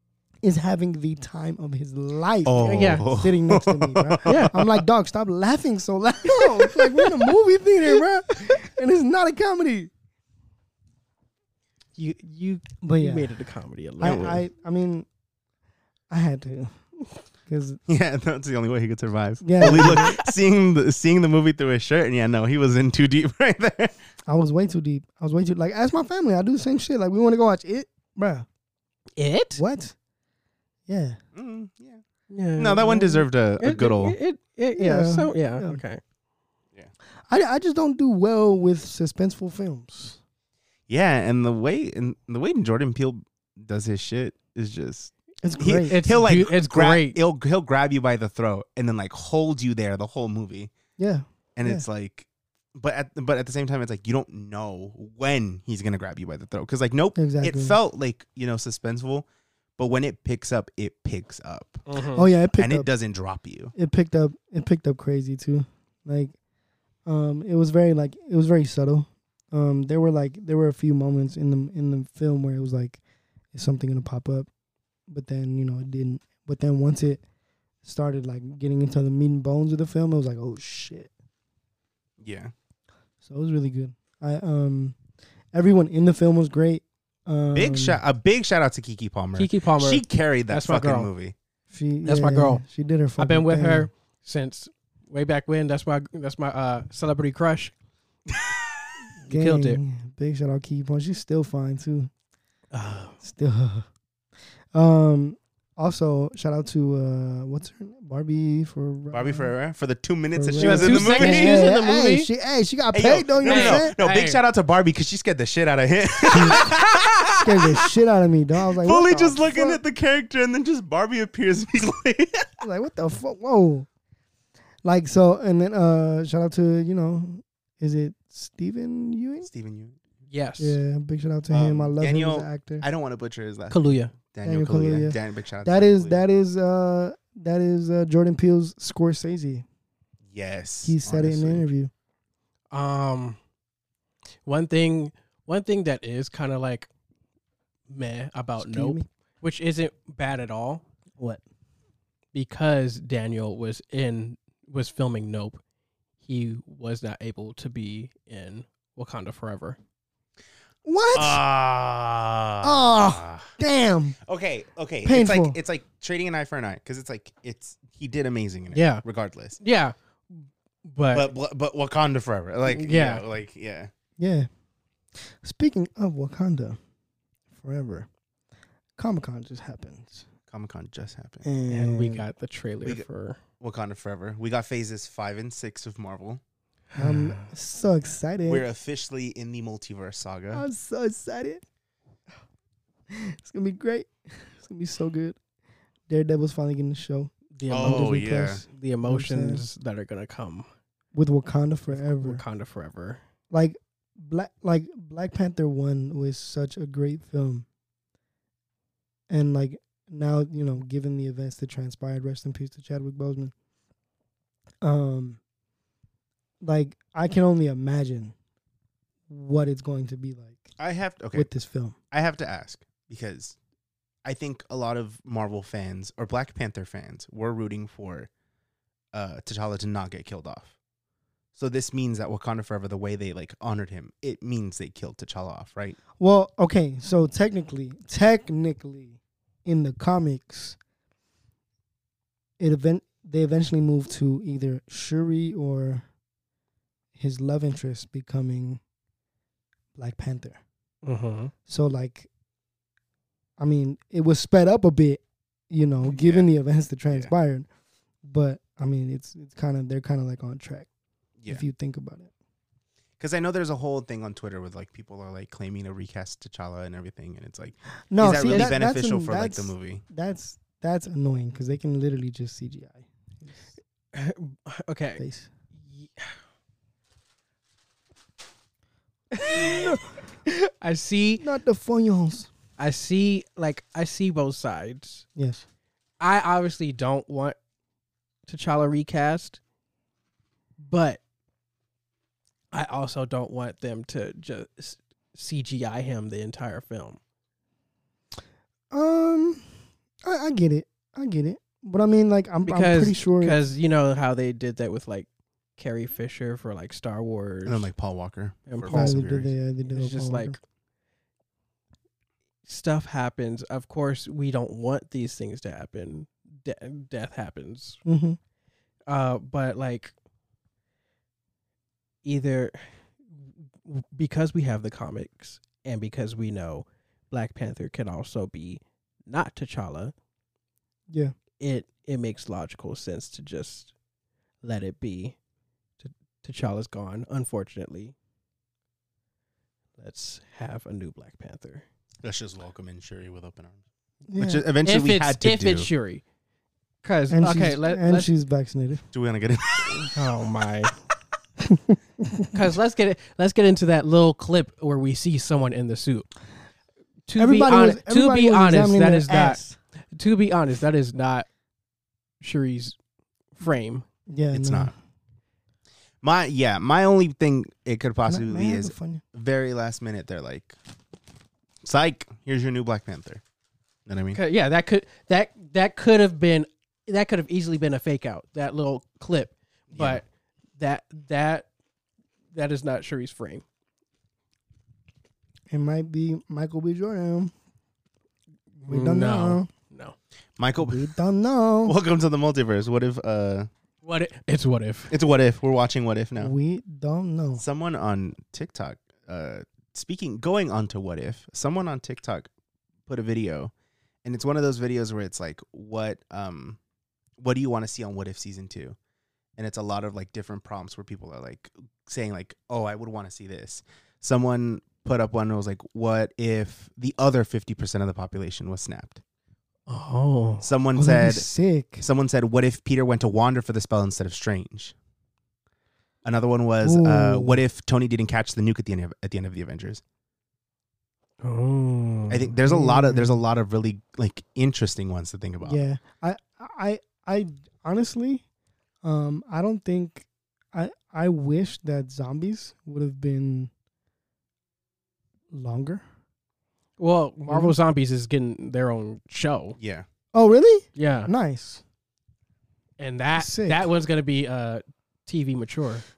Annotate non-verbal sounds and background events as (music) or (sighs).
is having the time of his life (laughs) Oh, Yeah. sitting next to me, bro. (laughs) Yeah. I'm like, dog, stop laughing so loud. (laughs) like we're in a movie theater, bro, and it's not a comedy. you you, But you yeah, made it a comedy a I, little. I I mean, I had to, because (laughs) Yeah, that's the only way he could survive. Yeah. Only look, seeing the seeing the movie through his shirt, and yeah, no, he was in too deep (laughs) right there. I was way too deep. I was way too like. Ask my family. I do the same shit. Like we want to go watch it, bruh. it What? Yeah, Mm, yeah, Yeah. No, that one deserved a, a It- good it- old. It, it- yeah, Yeah, So yeah, yeah. Okay. I, I just don't do well with suspenseful films. Yeah, and the way and the way Jordan Peele does his shit is just It's He- great. It's he'll like beau- it's gra- great. He'll he'll grab you by the throat and then like hold you there the whole movie, yeah. and Yeah. it's like, but at but at the same time, it's like you don't know when he's gonna grab you by the throat because like nope, Exactly. it felt like you know suspenseful, but when it picks up, it picks up Oh yeah, it picked and up. it doesn't drop you. it picked up it picked up crazy too like um it was very like it was very subtle um there were like there were a few moments in the in the film where it was like is something gonna pop up but then you know it didn't but then once it started like getting into the meat and bones of the film it was like oh shit Yeah, so it was really good i um everyone in the film was great um, big shout a big shout out to Kiki Palmer. Kiki Palmer. She carried that That's my fucking girl. movie. she That's my girl. she did her I've been fucking with thing. her since way back when. That's why. That's my uh, celebrity crush. You killed it. Gang. big shout out keep on she's still fine too Oh. Still. (laughs) Um. Also, shout out to uh, what's her name? Barbie for Barbie Ferreira for the two minutes that she Ferreira. was in Two the movie. seconds she was in the Hey, movie. she, hey, she got Hey, paid. yo, don't you no, know no, what no, I'm saying? no, big Hey. shout out to Barbie because she scared the shit out of him. Scared the shit out of me, dog. I was like, Fully what the just looking fuck? at the character, and then just Barbie appears. (laughs) (laughs) I was like, what the fuck? Whoa. Like so, and then uh, shout out to you know, is it Stephen Ewing? Stephen Yu. Yes. Yeah, big shout out to Um, him. I love him Daniel- as an actor. I don't want to butcher his last name. Kaluuya. Daniel Daniel Kaluuya. Kaluuya. Dan- big shout out to that Daniel is Kaluuya. that is uh that is uh, Jordan Peele's Scorsese. Yes. He said it in an honestly. interview. Um, one thing, one thing that is kind of like meh about Excuse Oh, Nope, me? which isn't bad at all, What? because Daniel was in was filming Nope, he was not able to be in Wakanda Forever. What? Uh, Ah. Damn. Okay. Okay. It's Painful. like it's like trading an eye for an eye because it's like it's he did amazing in it. Yeah. Regardless. Yeah, but, But but, but Wakanda forever. Like yeah. Yeah. like yeah. Yeah. Speaking of Wakanda forever, Comic Con just happened. Comic Con just happened. And, and we got the trailer We got- for Wakanda forever. We got phases five and six of Marvel. (sighs) I'm so excited. We're uh, officially in the multiverse saga. I'm so excited. (sighs) It's gonna be great. (sighs) It's gonna be so good. Daredevil's finally getting the show the Oh, emo- Disney yeah. Plus the emotions that are gonna come with Wakanda with forever. Wakanda Forever. Like Black like Black Panther 1 was such a great film. And like now, you know, given the events that transpired, rest in peace to Chadwick Boseman. Um like I can only imagine what it's going to be like I have okay. with this film. I have to ask because I think a lot of Marvel fans or Black Panther fans were rooting for uh, T'Challa to not get killed off. So this means that Wakanda Forever, the way they like honored him, it means they killed T'Challa off, right? Well, okay, so technically, technically, in the comics, it event they eventually move to either Shuri or his love interest becoming Black Panther. Mm-hmm. So, like, I mean, it was sped up a bit, you know, given the events that transpired. But I mean, it's it's kind of they're kind of like on track if you think about it. Because I know there's a whole thing on Twitter with like people are like claiming to recast T'Challa and everything, and it's like, No, is that see, really that- that's beneficial an- for like the that's- movie? That's that's annoying because they can literally just CGI his (laughs) okay. face. (laughs) I see. Not the phones. I see. Like I see both sides. Yes. I obviously don't want T'Challa recast, but I also don't want them to just CGI him the entire film. Um, I, I get it. I get it. But I mean, like, I'm, I'm Because- pretty sure. Because you know how they did that with like Carrie Fisher for like Star Wars. And then like Paul Walker. And for Paul- Yeah, Fast they and did Furious. the, uh, they did it's a just Paul like Walker. stuff happens. Of course, we don't want these things to happen. De- death happens. Mhm. uh but like either because we have the comics and because we know Black Panther can also be not T'Challa Yeah. it it makes logical sense to just let it be. T- T'Challa's gone, unfortunately. Let's have a new Black Panther. Let's just welcome in Shuri with open arms. Yeah. Which eventually we had to if do. it's Shuri, because and okay, she's, let, and us she's vaccinated. do we want to get in? oh (laughs) (laughs) my, because let's get it. Let's get into that little clip where we see someone in the suit. To everybody be was, honest, to everybody be was honest, examining that their is ass. not. To be honest, that is not Shuri's frame. Yeah, It's no. not. My yeah, my only thing it could Can I- possibly may I be have is a funny- very last minute they're like, "Psych, here's your new Black Panther." You know what I mean? Could- Yeah, that could that that could have been that could have easily been a fake out that little clip, but that that that is not Shuri's frame. It might be Michael B. Jordan. We don't know. no. Michael, (laughs) We don't know. welcome to the multiverse. What if uh, What if, it's what if? it's what if we're watching what if now? We don't know. someone on TikTok, uh, speaking, going on to what if, someone on TikTok put a video, and it's one of those videos where it's like, what, um, what do you want to see on What If season two? And it's a lot of like different prompts where people are like saying like, oh, I would want to see this. Someone put up one that was like, what if the other fifty percent of the population was snapped? Oh, Someone Oh, that'd be said, sick. Someone said, "What if Peter went to Wander for the spell instead of Strange?" Another one was, uh, Ooh. "What if Tony didn't catch the nuke at the end of, at the end of the Avengers?" oh. I think there's a lot of Yeah. there's a lot of really like interesting ones to think about. Yeah, I, I, I honestly, um, I don't think I, I wish that zombies would have been longer. well, Mm-hmm. Marvel Zombies is getting their own show. yeah. Oh, really? Yeah, Nice. and that Sick. that one's gonna be uh TV mature.